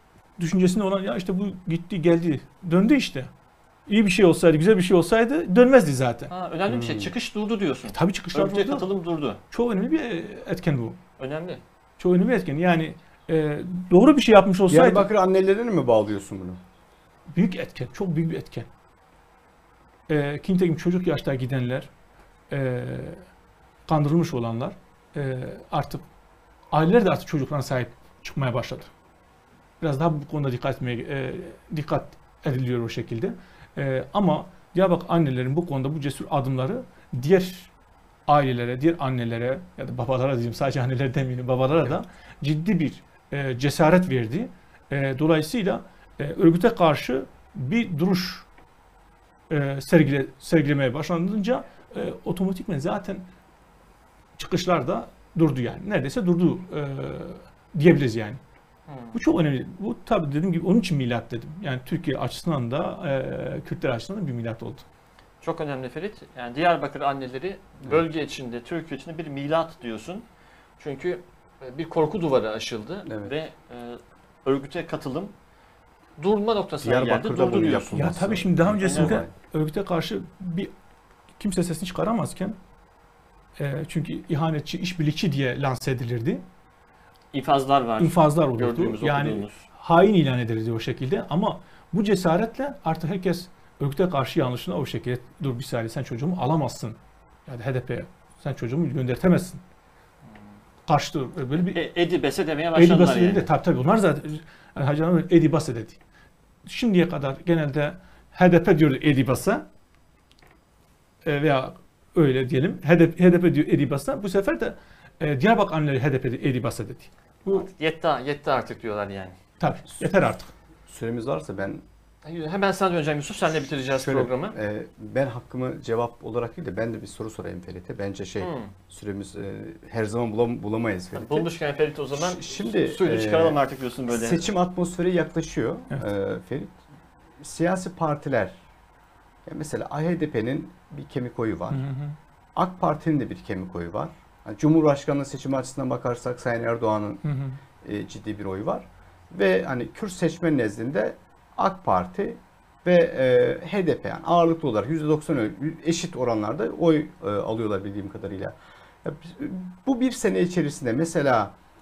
düşüncesinde olan ya işte bu gitti geldi döndü işte. İyi bir şey olsaydı, güzel bir şey olsaydı dönmezdi zaten. Ha, önemli bir şey. Hmm. Çıkış durdu diyorsun. Tabii çıkışlar Örgüte durdu. katılım durdu. Çok önemli bir etken bu. Önemli. Çok önemli bir etken. Yani e, doğru bir şey yapmış olsaydı Diyarbakır annelerine mi bağlıyorsun bunu? büyük etken, çok büyük bir etken. E, ki nitekim çocuk yaşta gidenler, e, kandırılmış olanlar e, artık aileler de artık çocuklarına sahip çıkmaya başladı. Biraz daha bu konuda dikkat etmeye e, dikkat ediliyor o şekilde. E, ama Diyarbakır annelerin bu konuda bu cesur adımları diğer ailelere, diğer annelere ya da babalara diyeyim sadece anneler demeyelim babalara da ciddi bir e, cesaret verdi. E, dolayısıyla e, örgüte karşı bir duruş e, sergile, sergilemeye başlanınca e, otomatikmen zaten çıkışlar da durdu yani. Neredeyse durdu e, diyebiliriz yani. Hmm. Bu çok önemli. Bu tabii dediğim gibi onun için milat dedim. Yani Türkiye açısından da e, Kürtler açısından da bir milat oldu. Çok önemli Ferit. Yani Diyarbakır anneleri bölge içinde, Türkiye içinde bir milat diyorsun. Çünkü e, bir korku duvarı aşıldı Evet. ve e, örgüte katılım durma noktasına geldi. Durdu diyorsun. Ya tabii şimdi daha öncesinde örgüte karşı bir kimse sesini çıkaramazken e, çünkü ihanetçi, işbirlikçi diye lanse edilirdi. İnfazlar var. İnfazlar olurdu. Gördüğümüz, yani okuduğumuz. hain ilan edilirdi o şekilde ama bu cesaretle artık herkes örgüte karşı yanlışına o şekilde dur bir saniye sen çocuğumu alamazsın. Yani HDP sen çocuğumu göndertemezsin. Karşı böyle bir E, Edi bese demeye başladılar dedi yani. de tabii tabii onlar zaten yani Hacı Hanım Edi Bası dedi. Şimdiye kadar genelde HDP diyordu Edi Basa E, veya öyle diyelim HDP, HDP diyor Edi Basa bu sefer de e, Diyarbakır anneleri HDP dedi, Edi Basa dedi. Bu Yetti, yetti artık diyorlar yani. tabii yeter artık. Süremiz varsa ben Hemen sana döneceğim Yusuf. Senle bitireceğiz şöyle, programı. e, ben hakkımı cevap olarak değil de ben de bir soru sorayım Ferit'e. Bence şey Hmm. süremiz e, her zaman bulam- bulamayız Ferit'e. Bulmuşken Ferit o zaman Ş- şimdi, suyunu e, çıkaralım artık diyorsun böyle. Seçim atmosferi yaklaşıyor Evet. e, Ferit. Siyasi partiler ya mesela AHDP'nin bir kemik oyu var. Hı hı. AK Parti'nin de bir kemik oyu var. Yani Cumhurbaşkanlığı seçimi açısından bakarsak Sayın Erdoğan'ın e, ciddi bir oyu var. Ve hani Kürt seçmen nezdinde AK Parti ve e, HDP yani ağırlıklı olarak %90 ö- eşit oranlarda oy e, alıyorlar bildiğim kadarıyla. Biz- bu bir sene içerisinde mesela